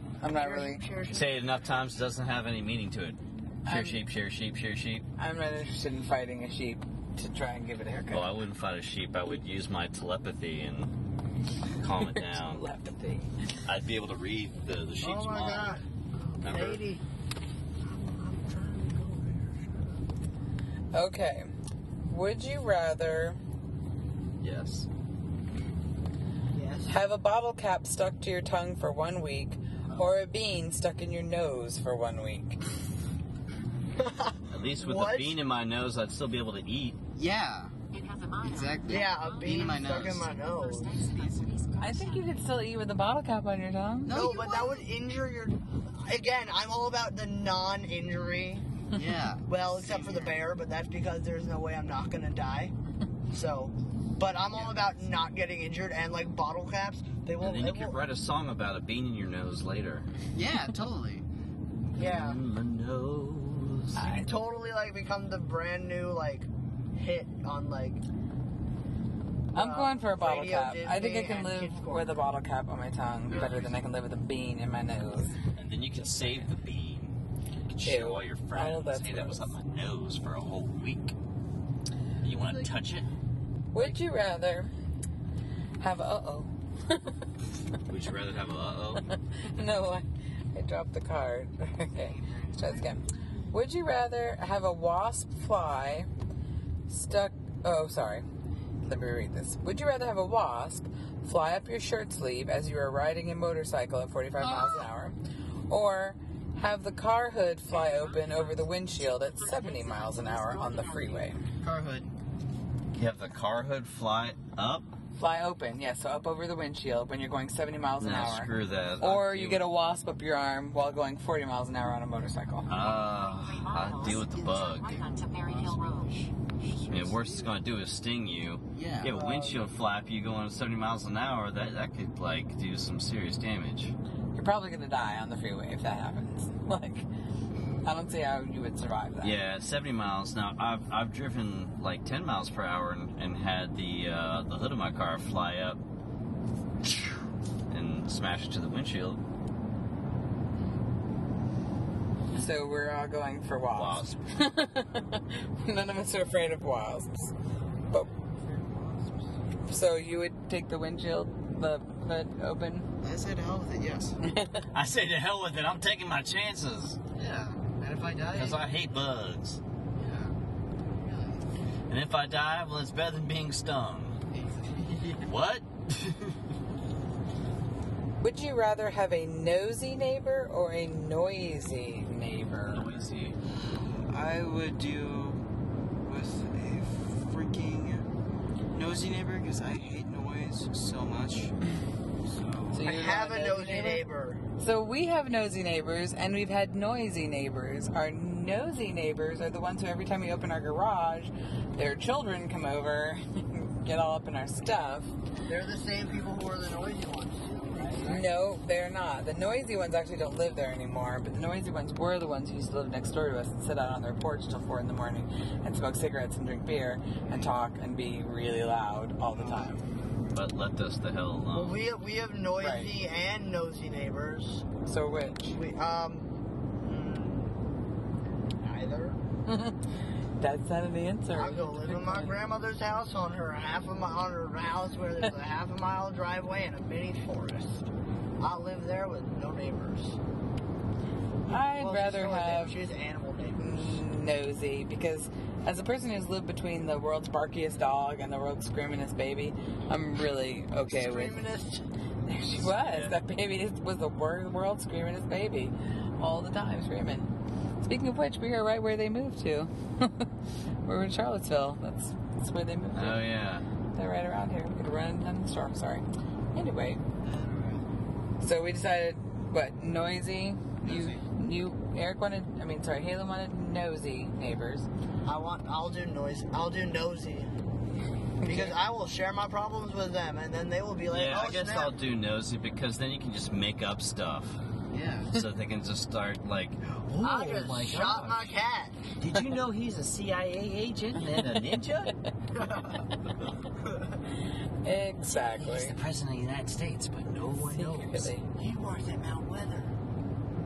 I'm not Shear- really. shear sheep. Um, Say it enough times, it doesn't have any meaning to it. Shear I'm- sheep, shear sheep, shear sheep. I'm not interested in fighting a sheep to try and give it a haircut. Well, Oh, I wouldn't fight a sheep. I would use my telepathy and calm it down. Telepathy. I'd be able to read the, the sheep's Oh my mind. god, Remember? lady. I'm trying to go there. Okay. Would you rather Yes. Yes. have a bottle cap stuck to your tongue for one week or a bean stuck in your nose for one week? At least with the What? bean in my nose, I'd still be able to eat. Yeah, It has a mile. exactly. Yeah, a bean in my stuck nose. in my nose. I think you could still eat with a bottle cap on your tongue. No, No, you but that would injure your. Again, I'm all about the non-injury. Yeah. Well, except for the bear, but that's because there's no way I'm not gonna die. So, but I'm all about not getting injured and like bottle caps. They will. And then you They could will write a song about a bean in your nose later. Yeah, totally. yeah, In my nose. I totally like become the brand new like hit on like. I'm uh, going for a bottle Radio cap. I think I Disney can and live Kids Corner. with a bottle cap on my tongue better than I can live with a bean in my nose. And then you can save the bean. You Ew. can show all your I know friends. that's Hey, that was gross. on my nose for a whole week. You want to touch it? Would you rather have uh oh? Would you rather have a uh-oh? No, I, I dropped the card. okay, let's try this again. Would you rather have a wasp fly stuck? Oh, sorry. Let me read this. Would you rather have a wasp fly up your shirt sleeve as you are riding a motorcycle at 45 miles an hour, or have the car hood fly open over the windshield at 70 miles an hour on the freeway? Car hood. You have the car hood fly up? Fly open, yeah, so up over the windshield when you're going 70 miles an Nah, hour. screw that. Or you get a wasp up your arm while going 40 miles an hour on a motorcycle. Uh, I deal with the bug. Right onto Berry Hill Road. I mean, the worst it's gonna do is sting you. Yeah. You have a windshield flap. You going 70 miles an hour. That that could like do some serious damage. You're probably gonna die on the freeway if that happens. Like, I don't see how you would survive that. Yeah, at 70 miles. Now I've I've driven like 10 miles per hour and, and had the uh, the hood of my car fly up and smash into the windshield. So we're all going for wasps. Wasp. None of us are afraid of wasps. But so you would take the windshield, the hood open. I said hell with it. Yes. I say to hell with it. I'm taking my chances yeah. And if I die, because I hate bugs. yeah. And if I die, well, it's better than being stung. What? Would you rather have a nosy neighbor or a noisy neighbor? Noisy. I would do with a freaking nosy neighbor because I hate noise so much. So So you I would have want a nosy neighbor. So we have nosy neighbors and we've had noisy neighbors. Our nosy neighbors are the ones who every time we open our garage, their children come over, get all up in our stuff. They're the same people who are the noisy ones. No, they're not. The noisy ones actually don't live there anymore, but the noisy ones were the ones who used to live next door to us and sit out on their porch till four in the morning and smoke cigarettes and drink beer and talk and be really loud all the time. But let us the hell alone. Well, we have, we have noisy and nosy neighbors. So which? We um mm, neither. That's not an answer. I go live in my grandmother's house on her half a mile on her house where there's a half a mile driveway and a mini forest. I live there with no neighbors. I'd Well, rather she's not have neighbors, she's animal neighbors. nosy because as a person who's lived between the world's barkiest dog and the world's screamingest baby, I'm really okay with. Screamingest. There she was. That baby is- was the wor- world's screamingest baby. all the time screaming. Speaking of which, we are right where they moved to. We're in Charlottesville. That's that's where they moved to. Oh yeah. They're right around here. We could run down the storm. Sorry. Anyway, so we decided what noisy. Nosy. You, you, Eric wanted. I mean, sorry, Halen wanted nosy neighbors. I want. I'll do noise. I'll do nosy. Because I will share my problems with them, and then they will be like, yeah, "Oh I guess snap!" I'll do nosy because then you can just make up stuff. Yeah. so they can just start like, oh I just my shot god, my cat. did you know he's a CIA agent and a ninja? Exactly. he's the president of the United States, but no one knows. Secretly. He worked at Mount Weather.